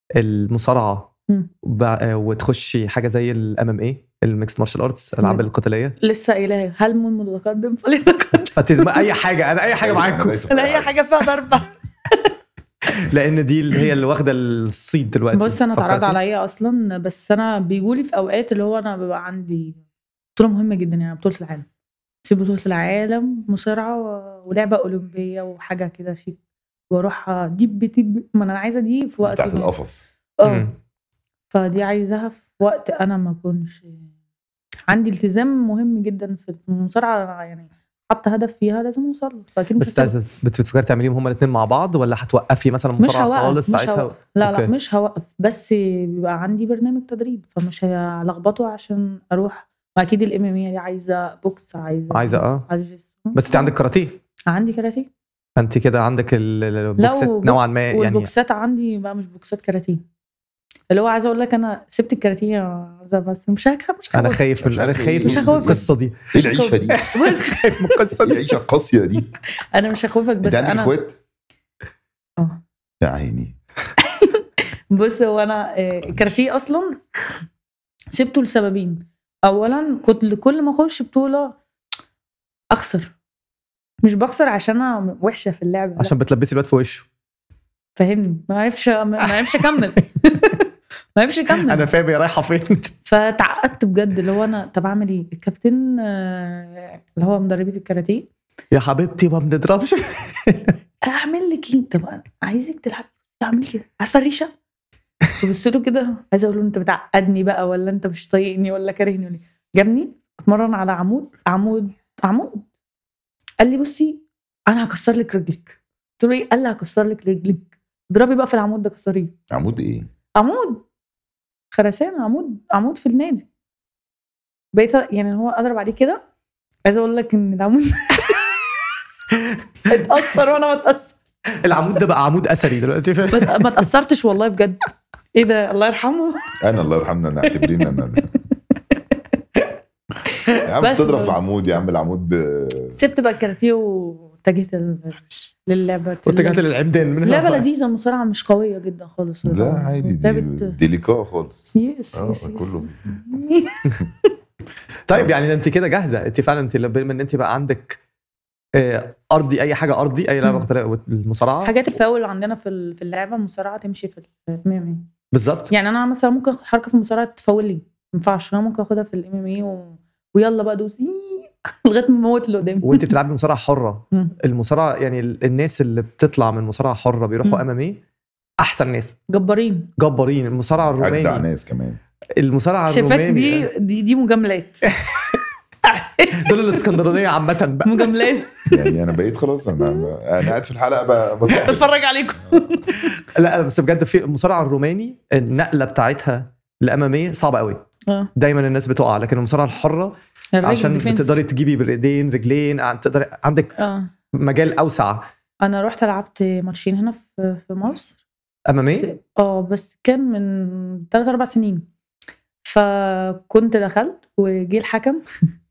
المصارعه مم. بع- آه، وتخشي حاجه زي الام ام اي الميكس مارشال ارتس الالعاب مم. القتاليه لسه قايلها هل من متقدم فليتقدم فتدم اي حاجه انا اي حاجه معاكم لا اي حاجه فيها ضربه لان دي اللي هي اللي واخده الصيت دلوقتي بص انا اتعرض فكرتي؟ عليا اصلا بس انا بيجولي في اوقات اللي هو انا ببقى عندي بطوله مهمه جدا يعني بطوله العالم سيب بطوله العالم مصارعه و- ولعبه اولمبيه وحاجه كده شيك واروح دب دب ما انا عايزه دي في وقت بتاعت ما- القفص اه مم. فدي عايزاها في وقت انا ما اكونش عندي التزام مهم جدا في المصارعه أنا يعني حاطه هدف فيها لازم اوصل له فاكيد مش بس عايزة- هسيبها. بت- بتفكري تعمليهم هما الاثنين مع بعض ولا هتوقفي مثلا مش مصارعه هوقف خالص مش ساعتها هوقف لا لا أوكي. مش هوقف بس بيبقى عندي برنامج تدريب فمش هلخبطه عشان اروح واكيد الام ام دي عايزه بوكس عايزه عايزه اه عايزة- بس انت عندك كاراتيه عندي كاراتيه انت كده عندك ال- ال- البوكسات وبوكس- نوعا ما يعني والبوكسات عندي بقى مش بوكسات كاراتيه اللي هو عايزه اقول لك انا سبت الكاراتيه عايزة بس مش هكا مش انا هكا- خايف من انا خايف مش من هخوفك. القصه دي ايه العيشه دي؟ بص خايف من القصه ايه دي العيشه القاسيه دي؟ انا مش هخوفك بس انت عندك انا اخوات؟ اه يا عيني بص هو انا آه، الكاراتيه اصلا سبته لسببين اولا كنت لكل ما اخش بطوله اخسر مش بخسر عشان انا وحشه في اللعبه لا. عشان بتلبسي الواد في وشه فاهمني ما عرفش ما عرفش اكمل ما عرفش اكمل انا فاهم هي رايحه فين فتعقدت بجد اللي هو انا طب اعمل ايه الكابتن آه، اللي هو مدربي في الكاراتيه يا حبيبتي ما بنضربش اعمل لك ايه طب انا عايزك تلعب اعمل كده عارفه الريشه ببص له كده عايزه اقول له انت بتعقدني بقى ولا انت مش طايقني ولا كارهني ولا إيه؟ جابني اتمرن على عمود عمود عمود قال لي بصي انا هكسر لك رجلك قلت له ايه قال لي هكسر لك رجلك اضربي بقى في العمود ده كسريه عمود ايه؟ عمود خرسانة عمود عمود في النادي بقيت يعني هو اضرب عليه كده عايزه اقول لك ان العمود اتاثر وانا ما اتأثر- العمود ده بقى عمود اثري دلوقتي فاهم؟ ما- ما اتاثرتش والله بجد ايه ده الله يرحمه انا الله يرحمنا انا اعتبريني انا ده يا عم بس تضرب بقى. في عمود يا عم العمود آه، سبت بقى الكاراتيه واتجهت لل- للعبة واتجهت للعمدان من هنا لعبة بقى. لذيذة المصارعة مش قوية جدا خالص اه، لا عادي دي لعبة ديليكا خالص يس آه، يس كله. يس. طيب يعني ده انت كده جاهزه انت فعلا انت لما ان انت بقى عندك آه، ارضي اي حاجه ارضي اي لعبه مم. قتالية، المصارعه حاجات الفاول عندنا في ال- في اللعبة المصارعة تمشي في الام ام بالظبط يعني انا مثلا ممكن اخد حركه في المصارعه تفول لي ما ينفعش انا ممكن اخدها في الام ام اي و... ويلا بقى دوس إيه، لغايه ما اموت اللي قدامي وانت بتلعبي مصارعه حره مم. المصارعه يعني ال- الناس اللي بتطلع من مصارعه حره بيروحوا مم. امامي احسن ناس جبارين جبارين المصارعه اجدع الروماني ناس كمان المصارعه شفاك الروماني دي دي دي مجاملات دول الاسكندرانيه عامه بقى مجاملات يعني انا بقيت خلاص انا انا قاعد في الحلقه بقى بتفرج بتفرج عليكم لا بس بجد في المصارعه الروماني النقله بتاعتها الاماميه صعبه قوي اه دايما الناس بتقع لكن المصارعه الحره عشان بتقدري تجيبي بالايدين رجلين ع- تقدري عندك اه مجال اوسع انا رحت لعبت ماتشين هنا في في مصر اماميه بس- اه بس كان من 3 4 سنين فكنت دخلت وجه الحكم